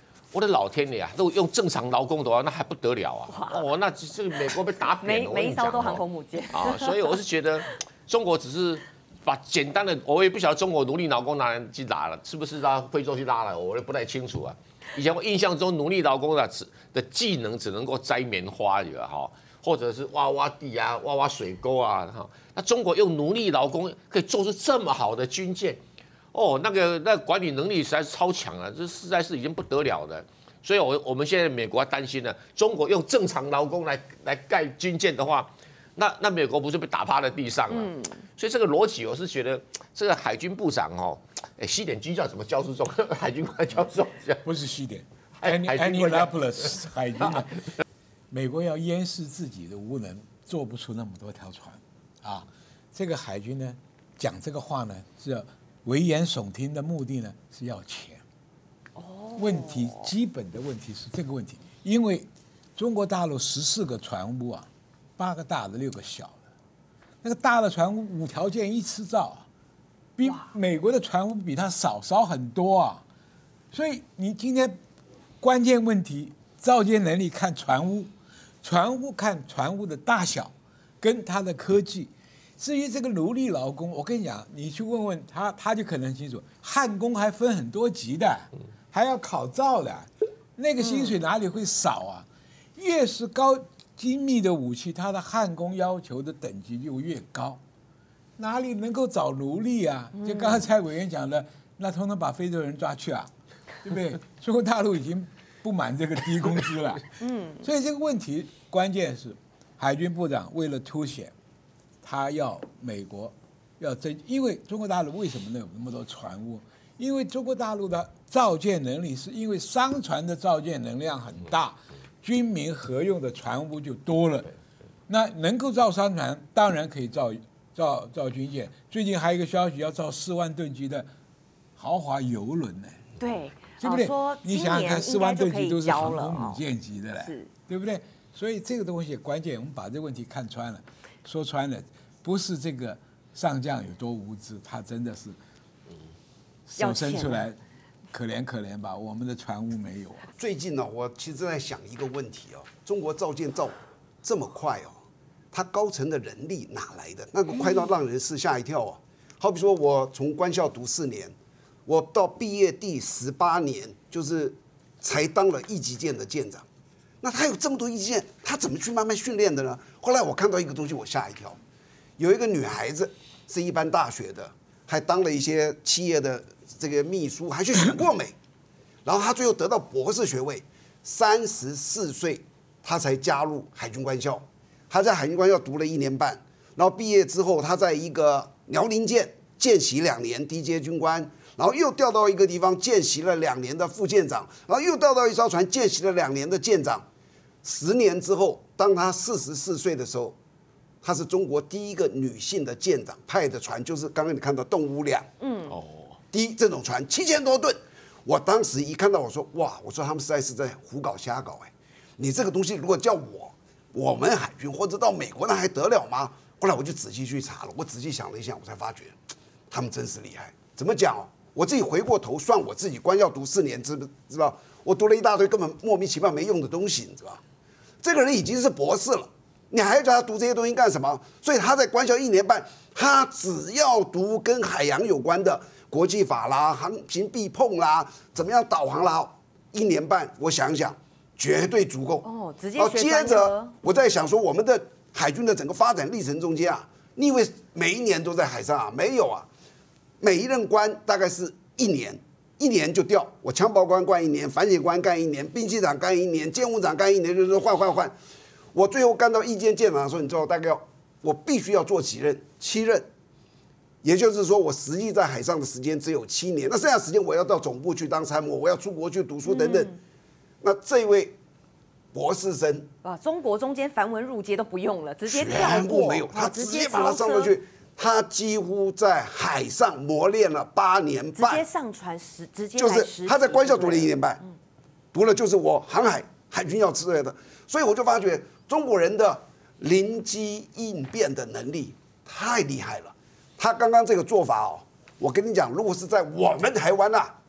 我的老天爷啊！如果用正常劳工的话，那还不得了啊！哦，那这个美国被打扁每了。每一艘都航空母舰。啊，所以我是觉得中国只是把简单的，我也不晓得中国奴隶劳工拿人去拉了，是不是到非洲去拉了，我也不太清楚啊。以前我印象中奴隶劳工的只的技能只能够摘棉花去了哈，或者是挖挖地啊、挖挖水沟啊哈。那中国用奴隶劳工可以做出这么好的军舰，哦，那个那管理能力实在是超强啊，这实在是已经不得了的。所以我，我们现在美国担心了，中国用正常劳工来来盖军舰的话，那那美国不是被打趴在地上了？所以这个逻辑，我是觉得这个海军部长哦，哎，西点军校怎么教书中 海军官教授？不是西点海海军国家，Annapolis 海军的。美国要掩饰自己的无能，做不出那么多条船啊。这个海军呢，讲这个话呢，是要危言耸听的目的呢，是要钱。哦，问题基本的问题是这个问题，因为中国大陆十四个船坞啊，八个大的，六个小的，那个大的船坞五条舰一次造啊，比美国的船坞比它少少很多啊。所以你今天关键问题，造舰能力看船坞，船坞看船坞的大小跟它的科技。至于这个奴隶劳工，我跟你讲，你去问问他，他就可能清楚。焊工还分很多级的，还要考照的，那个薪水哪里会少啊？越是高精密的武器，它的焊工要求的等级就越高，哪里能够找奴隶啊？就刚才委员讲的，那通通把非洲人抓去啊，对不对？中国大陆已经不满这个低工资了，嗯，所以这个问题关键是海军部长为了凸显。他要美国要增，因为中国大陆为什么能有那么多船坞？因为中国大陆的造舰能力是因为商船的造舰能量很大，军民合用的船坞就多了。那能够造商船，当然可以造造造军舰。最近还有一个消息，要造四万吨级的豪华游轮呢，对，对不对？你想想看，四万吨级都是航了空母哦。舰级的嘞是，对不对？所以这个东西关键，我们把这个问题看穿了，说穿了，不是这个上将有多无知，他真的是要手伸出来可怜可怜吧，我们的船坞没有啊。最近呢，我其实在想一个问题哦，中国造舰造这么快哦，它高层的人力哪来的？那个快到让人是吓一跳哦。好比说我从官校读四年，我到毕业第十八年，就是才当了一级舰的舰长。那他有这么多一级舰，他怎么去慢慢训练的呢？后来我看到一个东西，我吓一跳，有一个女孩子是一般大学的，还当了一些企业的这个秘书，还去选过美。然后他最后得到博士学位，三十四岁他才加入海军官校。他在海军官校读了一年半，然后毕业之后，他在一个辽宁舰见习两年，低阶军官，然后又调到一个地方见习了两年的副舰长，然后又调到一艘船见习了两年的舰长。十年之后，当他四十四岁的时候，他是中国第一个女性的舰长，派的船就是刚刚你看到动物两，嗯哦，第一这种船七千多吨，我当时一看到我说哇，我说他们实在是在胡搞瞎搞哎，你这个东西如果叫我我们海军或者到美国那还得了吗？后来我就仔细去查了，我仔细想了一下，我才发觉他们真是厉害。怎么讲哦？我自己回过头算我自己，官要读四年，知不知道？我读了一大堆根本莫名其妙没用的东西，你知道吧？这个人已经是博士了，你还要叫他读这些东西干什么？所以他在官校一年半，他只要读跟海洋有关的国际法啦、航行避碰啦、怎么样导航啦，一年半，我想想，绝对足够。哦直接接着我在想说，我们的海军的整个发展历程中间啊，你以为每一年都在海上啊？没有啊，每一任官大概是一年，一年就调。我枪炮官干一年，反检官干一年，兵器长干一年，监务长干一年，就是换换换。我最后干到一舰舰长的时候，你知道大概要我必须要做几任？七任。也就是说，我实际在海上的时间只有七年，那剩下时间我要到总部去当参谋，我要出国去读书等等。那这位博士生哇，中国中间繁文缛节都不用了，直接跳过，全部没有，他直接把它超车上上去。他几乎在海上磨练了八年半。直接，上船时，直接就是他在官校读了一年半，读了就是我航海海军要之类的，所以我就发觉中国人的灵机应变的能力太厉害了。他刚刚这个做法哦，我跟你讲，如果是在我们台湾呐、啊